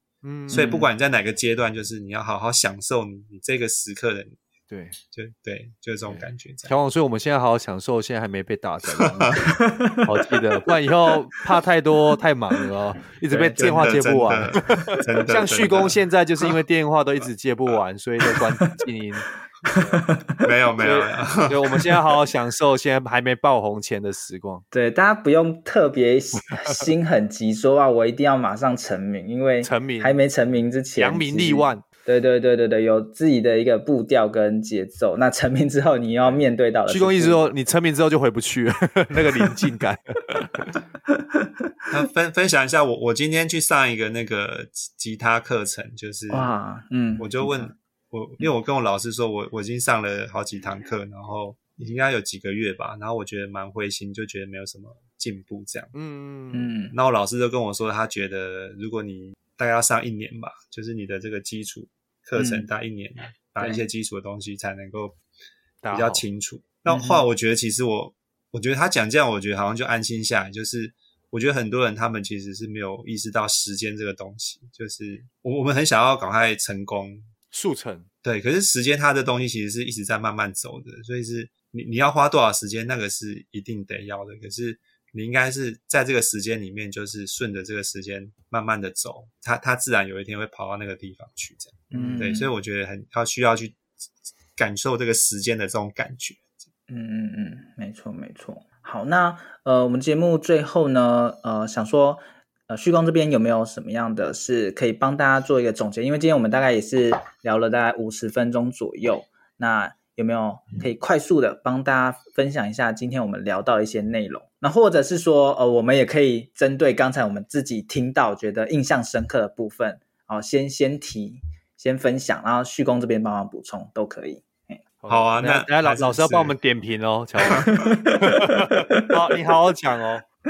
嗯，所以不管你在哪个阶段，就是你要好好享受你你这个时刻的你。对，就对，就是这种感觉。小王，所以我们现在好好享受，现在还没被打的，好记得，不然以后怕太多太忙了哦，一直被电话接不完。像旭工现在就是因为 电话都一直接不完，所以就关静音。没有没有，对，我们现在好好享受现在还没爆红前的时光。对，大家不用特别心很急，说啊，我一定要马上成名，因为成名还没成名之前，扬名立万。对对对对对，有自己的一个步调跟节奏。那成名之后，你要面对到的。旭公意思说，你成名之后就回不去了，那个临近感。那分分享一下，我我今天去上一个那个吉他课程，就是哇，嗯，我就问我，因为我跟我老师说我我已经上了好几堂课，然后应该有几个月吧，然后我觉得蛮灰心，就觉得没有什么进步这样。嗯嗯，然后我老师就跟我说，他觉得如果你大概要上一年吧，就是你的这个基础课程大概一年，嗯、把一些基础的东西才能够比较清楚。那话我觉得，其实我我觉得他讲这样，我觉得好像就安心下来。就是我觉得很多人他们其实是没有意识到时间这个东西，就是我我们很想要赶快成功速成，对。可是时间它的东西其实是一直在慢慢走的，所以是你你要花多少时间，那个是一定得要的。可是。你应该是在这个时间里面，就是顺着这个时间慢慢的走，它它自然有一天会跑到那个地方去，这样，嗯，对，所以我觉得很要需要去感受这个时间的这种感觉，嗯嗯嗯，没错没错。好，那呃，我们节目最后呢，呃，想说，呃，旭光这边有没有什么样的是可以帮大家做一个总结？因为今天我们大概也是聊了大概五十分钟左右，那。有没有可以快速的帮大家分享一下今天我们聊到一些内容？那或者是说，呃，我们也可以针对刚才我们自己听到觉得印象深刻的部分，好，先先提，先分享，然后旭光这边帮忙补充都可以。好啊，那来老老师要帮我们点评哦，乔王。好，你好好讲哦。